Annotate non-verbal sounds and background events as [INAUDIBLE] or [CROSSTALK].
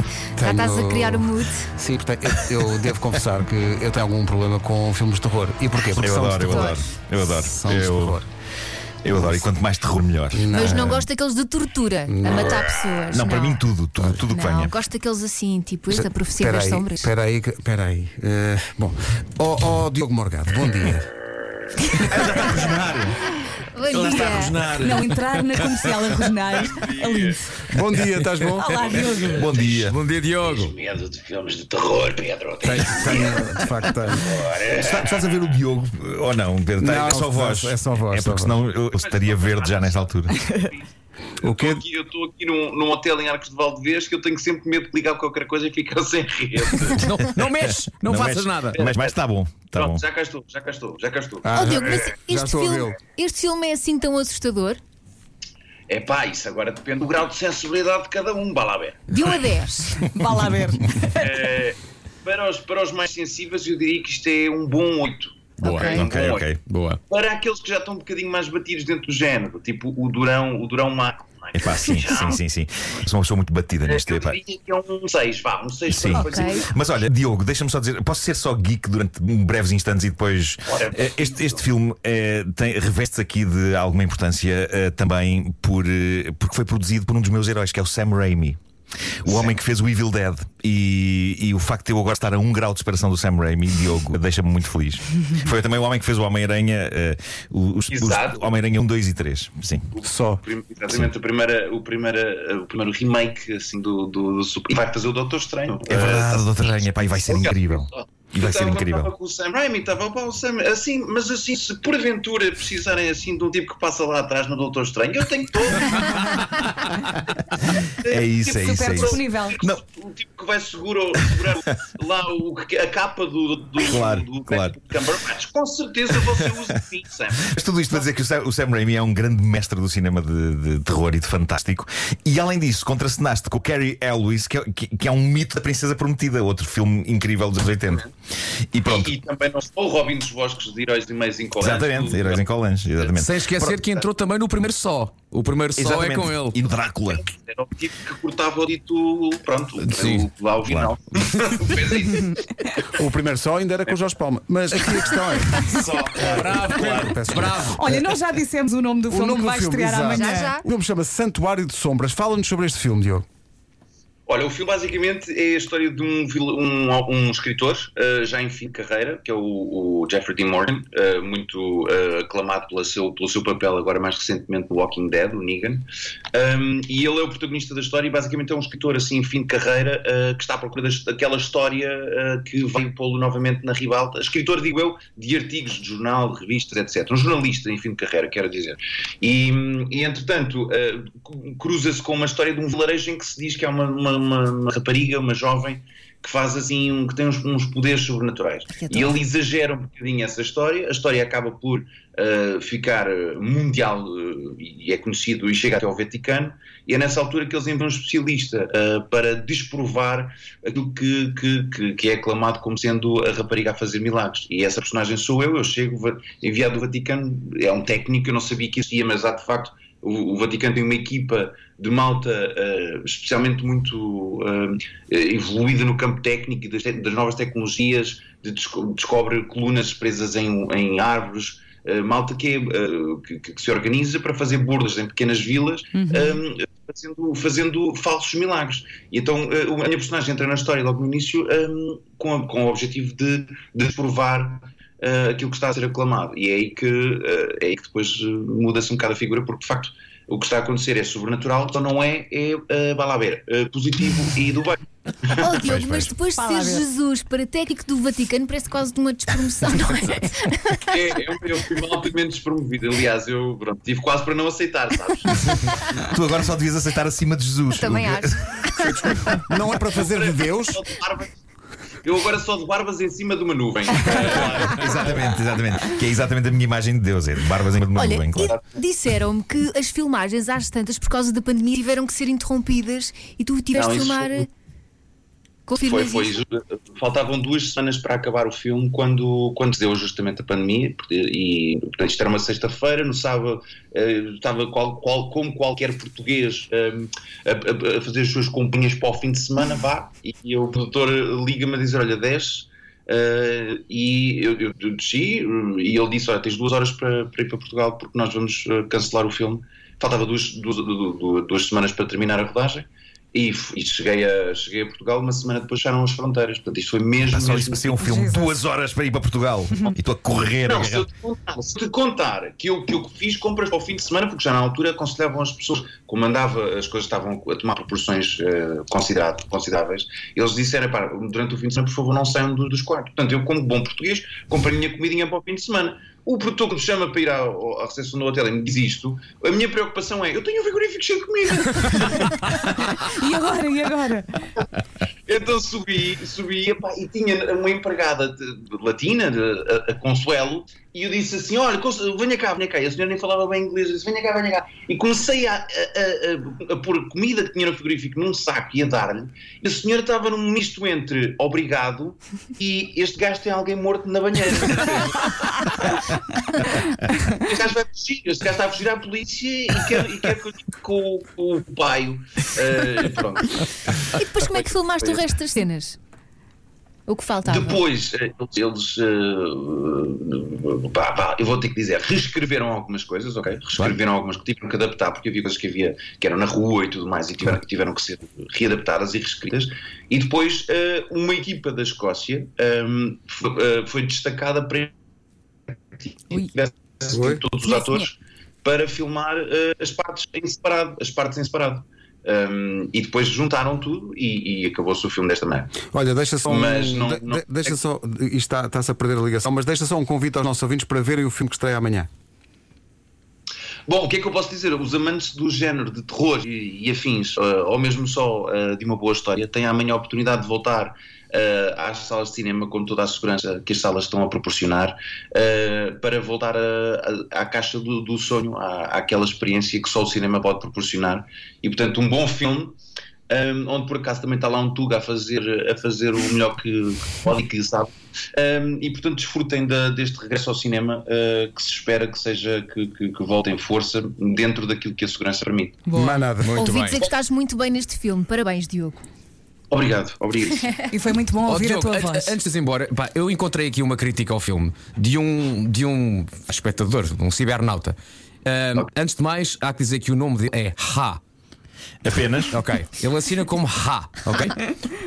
Já estás a criar o mood. Sim, portanto, eu, eu devo confessar que eu tenho algum problema com filmes de terror. E porquê? Porque Eu são adoro, de eu terror. adoro. Eu adoro. São de Eu, terror. eu adoro. E quanto mais terror, melhor. Mas não gosto daqueles de tortura a matar pessoas. Não, para mim tudo, tudo, tudo o que Não, venha. gosto daqueles assim, tipo esta profecia Espera das aí, sombras. espera aí, que- espera aí. Eh, bom, ó ó, Diogo Morgado, bom dia. Bom dia. Não entrar na comercial a rosnar é lindo. Bom dia, estás bom? Olá, Diogo. Bom dia. Bom dia, Diogo. medo Tipo, de filmes de terror, Pedro. Tenho, tenho, de facto, tenho. Está- Estás a ver o Diogo ou não, Pedro? Tá- Não, é só não, voz. é só voz, É porque só voz. senão eu eu estaria verde já nesta altura. O quê? Eu estou aqui num, num hotel em Arcos de Valdevez que eu tenho sempre medo de ligar qualquer coisa e ficar [LAUGHS] sem rede. Tá Não, não mexe, não, faças mas- nada. Mas mas está bom, está bom. Pronto, já cá estou, já cá estou, já cá estou. Ah, Oh, Diogo, já- mas já este estou a filme, vê-lo. este filme é assim tão assustador? É pá, isso agora depende do grau de sensibilidade de cada um, vá lá ver. De 1 a [LAUGHS] 10. Vá lá ver. Eh, para, os, para os mais sensíveis, eu diria que isto é um bom 8. Boa, Ok. Ok, ok. boa. Para aqueles que já estão um bocadinho mais batidos dentro do género, tipo o Durão, o Durão Marco. não é? É pá, sim, sim, sim, sim. Sou uma pessoa muito batida neste. Eu epá. diria que é um 6, vá, um 6 Sim. para Ok. Mas olha, Diogo, deixa-me só dizer, posso ser só geek durante breves instantes e depois. Ora. Eh, Este, este filme eh, tem- reveste-se aqui de alguma importância eh, também por, eh, porque foi produzido por um dos meus heróis, que é o Sam Raimi. O homem que fez o Evil Dead e, e o facto de eu agora estar a um grau de separação do Sam Raimi, Diogo, deixa-me muito feliz. Foi também o homem que fez o Homem-Aranha, eh, os, os- Exato. Homem-Aranha 1, 2 e 3. Sim. Só. Prim- Exatamente, o primeiro, o, primeiro, o primeiro remake assim, do, do, do Super. E vai fazer o Doutor Estranho. É verdade, Doutor Aranha, pá, e vai ser incrível. E vai Eu ser tava- incrível. tava com o Sam Raimi, estava com o Sam, assim, mas assim, se porventura precisarem assim de um tipo que passa lá atrás no Doutor Estranho, eu tenho todo. [LAUGHS] É isso, é isso, Tipo Super é isso. disponível. Não. O tipo que vai seguro, segurar lá o, a capa do, do, Claro, do, do claro. Cumberbatch. Com certeza você usa sim, Sam. Mas tudo isto para dizer que o Sam, o Sam Raimi é um grande mestre do cinema de, de terror e de fantástico. E além disso, contracenaste com o Carrie Elwes, que é, que, que é um mito da Princesa Prometida, outro filme incrível dos anos 80. E pronto. E, e também não sou o Robin dos Bosques de Heróis de Meios Incolantes. Exatamente, Heróis em Colange, exatamente. Sem esquecer que entrou também no primeiro só. O primeiro só Exatamente. é com ele. E no Drácula. Era o tipo que cortava o dito, pronto, Sim, o, lá o final. [LAUGHS] Fez isso. O primeiro só ainda era com o Jorge Palma. Mas aqui a questão é. Bravo, Peço bravo. Olha, nós já dissemos o nome do filme que vai estrear exato. Já, amanhã. já. O filme chama Santuário de Sombras. Fala-nos sobre este filme, Diogo. Olha, o filme basicamente é a história de um, vil- um- um escritor, eh, já em fim de carreira, que é o, o Jeffrey Dean Morgan, eh, muito eh, aclamado pela seu- pelo seu papel agora mais recentemente no Walking Dead, o Negan. Um, e ele é o protagonista da história e basicamente é um escritor assim em fim de carreira eh, que está à procura das- daquela história eh, que vai pô-lo novamente na ribalta. Escritor, digo eu, de artigos de jornal, de revistas, etc. Um jornalista em fim de carreira, quero dizer. E, hum, e, entretanto, eh, cu- cruza-se com uma história de um vilarejo em que se diz que há uma, uma- uma- uma rapariga, uma jovem, que faz assim, um- que tem uns, uns poderes sobrenaturais. Que E ele exagera um bocadinho essa história, a história acaba por eh, ficar eh, mundial eh, e é conhecido e chega até ao Vaticano, e é nessa altura que eles enviam um especialista eh, para desprovar aquilo que, que, que- que é aclamado como sendo a rapariga a fazer milagres. E essa personagem sou eu, eu chego va- enviado do Vaticano, é um técnico, eu não sabia que isso ia, mas há de facto. O o Vaticano tem uma equipa de malta eh, especialmente muito eh, evoluída no campo técnico e das, te- das novas tecnologias, de desco- descobre colunas presas em, em árvores, eh, malta que, é, eh, que- que se organiza para fazer burlas em pequenas vilas, eh, fazendo, fazendo falsos milagres. E então eh, a minha personagem entra na história logo no início eh, com, a- com o objetivo de, de provar eh, aquilo que está a ser aclamado. E é aí que, eh, é aí que depois eh, muda-se um bocado a figura, porque de facto o que está a acontecer é sobrenatural, então não é, é eh, vá lá ver, eh, positivo e do bem. Oh, Diogo, mas depois de Fala, ser Vera. Jesus para técnico do Vaticano, parece quase de uma [LAUGHS] despromoção, não é? É, eu, eu fui altamente despromovido. Aliás, eu pronto, tive quase para não aceitar, sabes? Tu agora só devias aceitar acima de Jesus. Também O que- acho. Não é para fazer de Deus. Só de barbas. Eu agora só de barbas em cima de uma nuvem. [LAUGHS] Exatamente, exatamente. Que é exatamente a minha imagem de Deus, é de barbas em cima de uma Olha, nuvem, claro. e disseram-me que as filmagens às tantas, por causa da pandemia, tiveram que ser interrompidas e tu tiveste Não, de isso filmar. foi- Foi, Confirmas foi, isso? ju- faltavam duas semanas para acabar o filme quando, quando se deu justamente a pandemia e portanto isto era uma sexta-feira, no sábado eh, estava qual, qual- como qualquer português eh, a, a- a fazer as suas comprinhas para o fim de semana, vá, e o produtor liga-me a dizer, olha, desce eh, e eu, eu- eu desci eh, e ele disse, olha, tens duas horas para, para ir para Portugal porque nós vamos eh, cancelar o filme. Faltava duas, duas, du- du- duas semanas para terminar a rodagem. E, f- e cheguei, a, cheguei a Portugal uma semana depois fecharam as fronteiras. Portanto, isto foi mesmo. Pá, só isso mesmo- para ser um filme, Jesus. duas horas para ir para Portugal e estou a correr. Não, a- se eu te contar, se te contar que eu, que eu fiz compras para o fim de semana, porque já na altura aconselhavam as pessoas, como andava, as coisas estavam a tomar proporções eh, considera- consideráveis, eles disseram, "Pá, durante o fim de semana, por favor, não saiam do- dos quartos. Portanto, eu, como bom português, comprei a minha comidinha para o fim de semana. O produtor que me chama para ir à, à recepção do hotel e me diz isto, a minha preocupação é, eu tenho um frigorífico cheio de comida. E agora? E agora? Então subi, subi epá, e tinha uma empregada de- de latina, de, a, a Consuelo, e eu disse assim: Olha, Consuelo, venha cá, venha cá. E a senhora nem falava bem inglês, eu disse: Venha cá, venha cá. E comecei a, a, a- a- a pôr comida que tinha no frigorífico num saco e a dar-lhe. E a senhora estava num misto entre obrigado e este gajo tem alguém morto na banheira. [LAUGHS] este gajo vai fugir, este gajo está a fugir à polícia e quer, e quer que eu fique com, com o paio. Eh, pronto. E depois como é que filmaste o resto das cenas? O que faltava? Depois, eh, eles. eh, pá, pá, eu vou ter que dizer, reescreveram algumas coisas, ok? Reescreveram algumas que tiveram que adaptar, porque havia coisas que havia que eram na rua e tudo mais, e tiveram, tiveram que ser readaptadas e reescritas. E depois, eh, uma equipa da Escócia ehm, foi, eh, foi destacada para Ui. tivesse Oi? todos os Sim, atores para filmar eh, as partes em separado, as partes em separado. Ehm, e depois juntaram tudo e, e acabou-se o filme desta maneira. Olha, deixa só. um- Mas não- de- não- de- deixa só. Isto está- está-se a perder a ligação, mas deixa só um convite aos nossos ouvintes para verem o filme que estreia amanhã. Bom, o que é que eu posso dizer? Os amantes do género de terror e, e afins, eh, ou mesmo só eh, de uma boa história, têm amanhã a oportunidade de voltar eh, às salas de cinema com toda a segurança que as salas estão a proporcionar, eh, para voltar a- a- à caixa do, do sonho, à, àquela experiência que só o cinema pode proporcionar. E, portanto, um bom filme. Um, onde por acaso também está lá um Tuga a fazer, a fazer o melhor que, que pode e que sabe. Um, e portanto desfrutem da- deste regresso ao cinema uh, que se espera que seja que, que, que volte em força dentro daquilo que a segurança permite. Mais nada. Muito Ouvi bem. é dizer que estás muito bem neste filme. Parabéns, Diogo. Obrigado, obrigado. [LAUGHS] E foi muito bom Ó, ouvir a Diogo, tua an- voz. Antes de ir embora, pá, eu encontrei aqui uma crítica ao filme de um, de um espectador, um cibernauta. Ahm, Antes de mais, há que dizer que o nome dele é Ha. Apenas. Ok. Ele assina como Ha, ok?